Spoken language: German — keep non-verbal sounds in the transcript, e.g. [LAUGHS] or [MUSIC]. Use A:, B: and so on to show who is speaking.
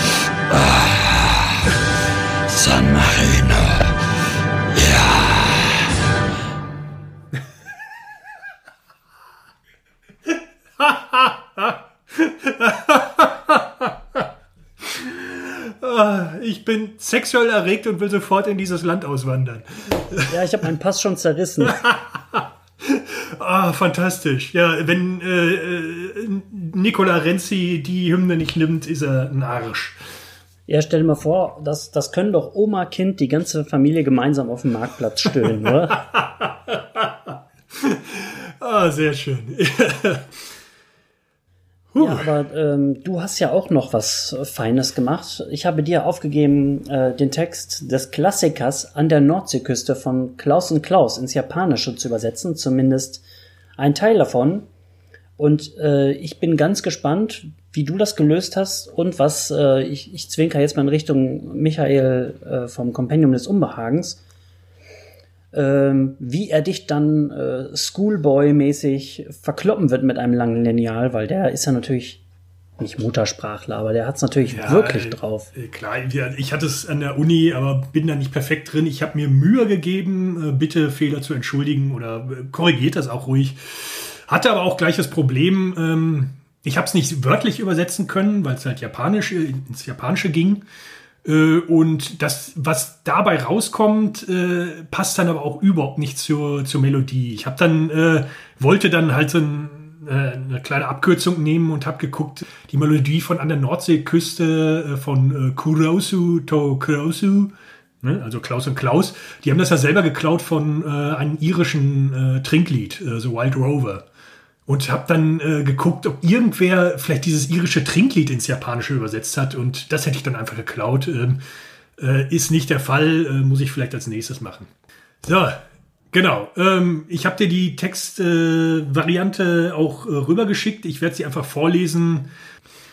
A: San Marino. Ich
B: bin sexuell erregt und will sofort in dieses Land auswandern.
C: Ja, ich habe meinen Pass schon zerrissen. [LAUGHS]
B: Ah, fantastisch. Ja, wenn äh, äh, Nicola Renzi die Hymne nicht nimmt, ist er ein Arsch.
C: Ja, stell dir mal vor, das, das können doch Oma, Kind, die ganze Familie gemeinsam auf dem Marktplatz stöhnen, oder? [LAUGHS]
B: Ah, sehr schön. [LAUGHS]
C: Ja, aber ähm, du hast ja auch noch was Feines gemacht. Ich habe dir aufgegeben, äh, den Text des Klassikers an der Nordseeküste von Klaus und Klaus ins Japanische zu übersetzen, zumindest ein Teil davon. Und äh, ich bin ganz gespannt, wie du das gelöst hast und was, äh, ich, ich zwinker jetzt mal in Richtung Michael äh, vom Kompendium des Unbehagens, ähm, wie er dich dann äh, Schoolboy-mäßig verkloppen wird mit einem langen Lineal, weil der ist ja natürlich nicht Muttersprachler, aber der hat es natürlich
B: Ja,
C: wirklich
B: äh,
C: drauf.
B: äh, Klar, ich hatte es an der Uni, aber bin da nicht perfekt drin. Ich habe mir Mühe gegeben, äh, bitte Fehler zu entschuldigen oder korrigiert das auch ruhig. Hatte aber auch gleich das Problem, ähm, ich habe es nicht wörtlich übersetzen können, weil es halt japanisch äh, ins Japanische ging. Äh, Und das, was dabei rauskommt, äh, passt dann aber auch überhaupt nicht zur, zur Melodie. Ich habe dann, äh, wollte dann halt so ein, äh, eine kleine Abkürzung nehmen und habe geguckt, die Melodie von an der Nordseeküste äh, von äh, Kurosu to Kurosu, ne, also Klaus und Klaus, die haben das ja selber geklaut von äh, einem irischen äh, Trinklied, äh, The Wild Rover. Und habe dann äh, geguckt, ob irgendwer vielleicht dieses irische Trinklied ins Japanische übersetzt hat. Und das hätte ich dann einfach geklaut. Ähm, äh, ist nicht der Fall, äh, muss ich vielleicht als nächstes machen. So, genau. Ähm, ich habe dir die Textvariante äh, auch äh, rübergeschickt. Ich werde sie einfach vorlesen.